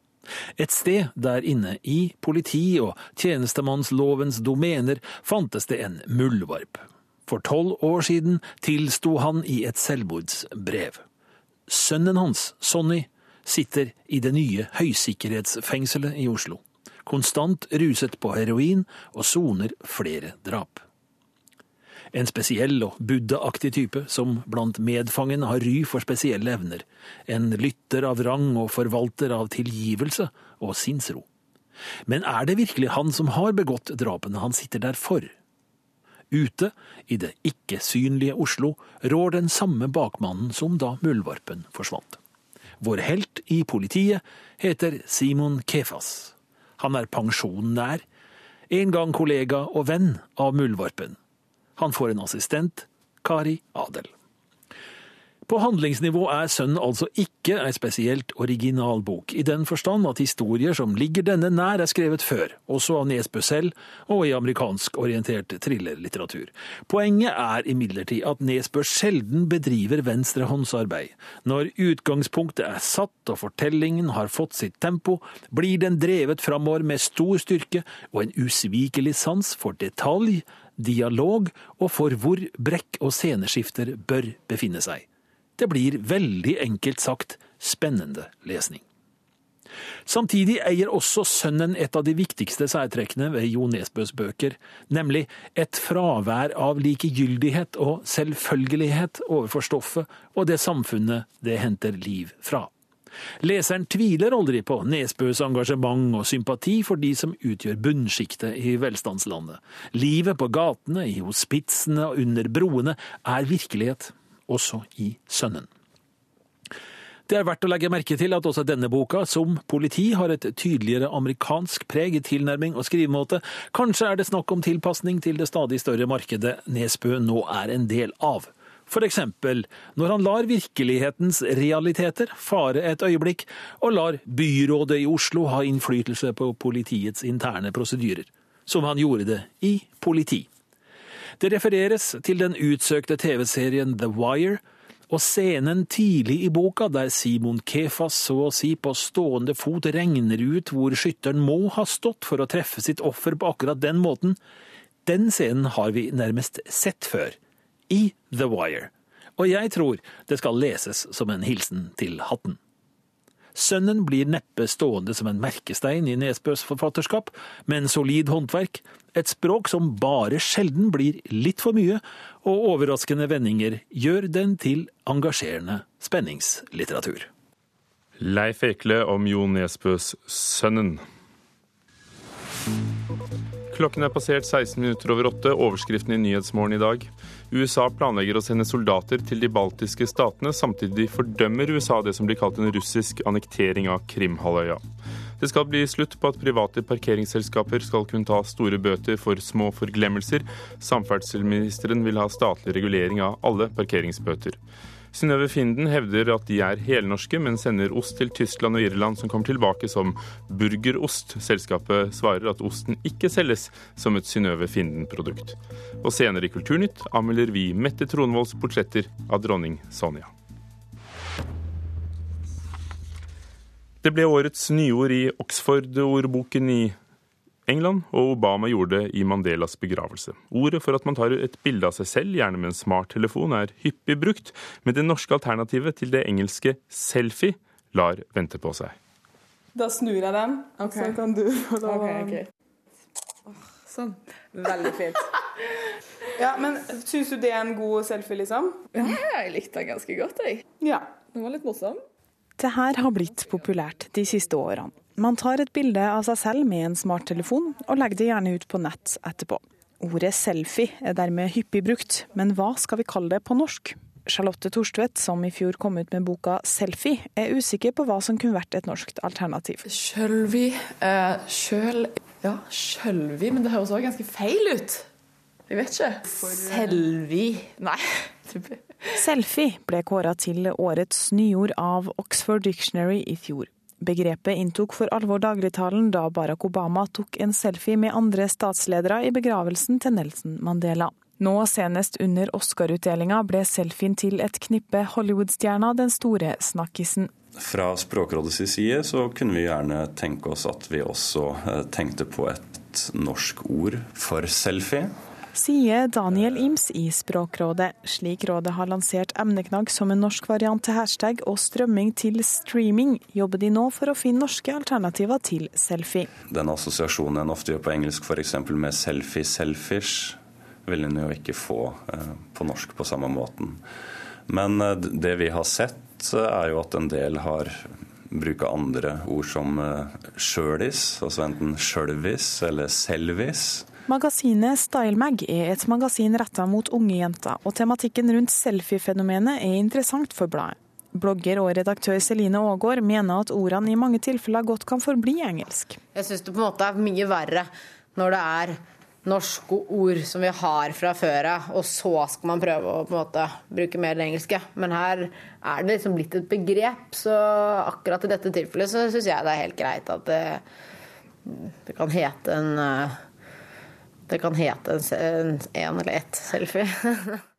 Et sted der inne i politi- og tjenestemannslovens domener fantes det en muldvarp. For tolv år siden tilsto han i et selvmordsbrev. Sønnen hans, Sonny, sitter i det nye høysikkerhetsfengselet i Oslo. Konstant ruset på heroin og soner flere drap. En spesiell og buddha-aktig type, som blant medfangene har ry for spesielle evner. En lytter av rang og forvalter av tilgivelse og sinnsro. Men er det virkelig han som har begått drapene han sitter der for? Ute, i det ikke-synlige Oslo, rår den samme bakmannen som da muldvarpen forsvant. Vår helt i politiet heter Simon Kefas. Han er pensjonen en gang kollega og venn av muldvarpen. Han får en assistent, Kari Adel. På handlingsnivå er Sønnen altså ikke ei spesielt original bok, i den forstand at historier som ligger denne nær er skrevet før, også av Nesbø selv og i amerikansk orientert thrillerlitteratur. Poenget er imidlertid at Nesbø sjelden bedriver venstrehåndsarbeid. Når utgangspunktet er satt og fortellingen har fått sitt tempo, blir den drevet framover med stor styrke og en usvikelig sans for detalj, dialog og for hvor brekk og sceneskifter bør befinne seg. Det blir veldig enkelt sagt spennende lesning. Samtidig eier også sønnen et av de viktigste særtrekkene ved Jo Nesbøs bøker, nemlig et fravær av likegyldighet og selvfølgelighet overfor stoffet og det samfunnet det henter liv fra. Leseren tviler aldri på Nesbøs engasjement og sympati for de som utgjør bunnsjiktet i velstandslandet. Livet på gatene, i hospitsene og under broene er virkelighet, også i Sønnen. Det er verdt å legge merke til at også denne boka, som politi, har et tydeligere amerikansk preg i tilnærming og skrivemåte. Kanskje er det snakk om tilpasning til det stadig større markedet Nesbø nå er en del av. Eksempel når han lar virkelighetens realiteter fare et øyeblikk, og lar byrådet i Oslo ha innflytelse på politiets interne prosedyrer, som han gjorde det i Politi. Det refereres til den utsøkte TV-serien The Wire, og scenen tidlig i boka der Simon Kefas så å si på stående fot regner ut hvor skytteren må ha stått for å treffe sitt offer på akkurat den måten, den scenen har vi nærmest sett før i The Wire, og jeg tror det skal leses som en hilsen til hatten. Sønnen blir neppe stående som en merkestein i Nesbøs forfatterskap, men solid håndverk, et språk som bare sjelden blir litt for mye, og overraskende vendinger gjør den til engasjerende spenningslitteratur. Leif Ekle om Jo Nesbøs Sønnen. Klokken er passert 16 minutter over åtte. Overskriften i Nyhetsmorgen i dag. USA planlegger å sende soldater til de baltiske statene. Samtidig fordømmer USA det som blir kalt en russisk annektering av Krimhalvøya. Det skal bli slutt på at private parkeringsselskaper skal kunne ta store bøter for små forglemmelser. Samferdselsministeren vil ha statlig regulering av alle parkeringsbøter. Synnøve Finden hevder at de er helnorske, men sender ost til Tyskland og Irland som kommer tilbake som burgerost. Selskapet svarer at osten ikke selges som et Synnøve Finden-produkt. Og senere i Kulturnytt anmelder vi Mette Tronvolds portretter av dronning Sonja. Det ble årets nyord i Oxford-ordboken i England, og Obama gjorde det i Mandelas begravelse. Ordet for at man tar et bilde av seg selv, gjerne med en smarttelefon, er hyppig brukt, men det norske alternativet til det engelske selfie lar vente på seg. Da snur jeg den, okay. så kan du få lov okay, okay. Sånn. Veldig fint. Ja, men Syns du det er en god selfie, liksom? Ja, jeg likte den ganske godt, jeg. Ja. Den var litt morsom. Det her har blitt populært de siste årene. Man tar et bilde av seg selv med en smarttelefon, og legger det gjerne ut på nett etterpå. Ordet selfie er dermed hyppig brukt, men hva skal vi kalle det på norsk? Charlotte Torstvedt, som i fjor kom ut med boka 'Selfie', er usikker på hva som kunne vært et norskt alternativ. Sjølvi eh, Sjøl Ja, sjølvi, men det høres òg ganske feil ut. Jeg vet ikke. Selvi Nei. Selfie ble kåra til årets nyord av Oxford Dictionary i fjor. Begrepet inntok for alvor dagligtalen da Barack Obama tok en selfie med andre statsledere i begravelsen til Nelson Mandela. Nå senest under Oscar-utdelinga ble selfien til et knippe Hollywood-stjerna den store snakkisen. Fra Språkrådets side så kunne vi gjerne tenke oss at vi også eh, tenkte på et norsk ord for selfie sier Daniel Ims i Språkrådet. Slik rådet har lansert emneknagg som en norsk variant til hashtag og strømming til streaming, jobber de nå for å finne norske alternativer til selfie. Den assosiasjonen en ofte gjør på engelsk f.eks. med selfie, selfish, vil en jo ikke få eh, på norsk på samme måten. Men eh, det vi har sett, er jo at en del har bruke andre ord som sjølis, altså enten sjølvis eller selvis. Magasinet StyleMag er et magasin retta mot unge jenter, og tematikken rundt selfie-fenomenet er interessant for bladet. Blogger og redaktør Celine Aagaard mener at ordene i mange tilfeller godt kan forbli engelsk. Jeg syns det på en måte er mye verre når det er norske ord som vi har fra før av, og så skal man prøve å måte bruke mer det engelske. Men her er det liksom blitt et begrep, så akkurat i dette tilfellet så syns jeg det er helt greit at det, det kan hete en det kan hete en, en eller ett selfie.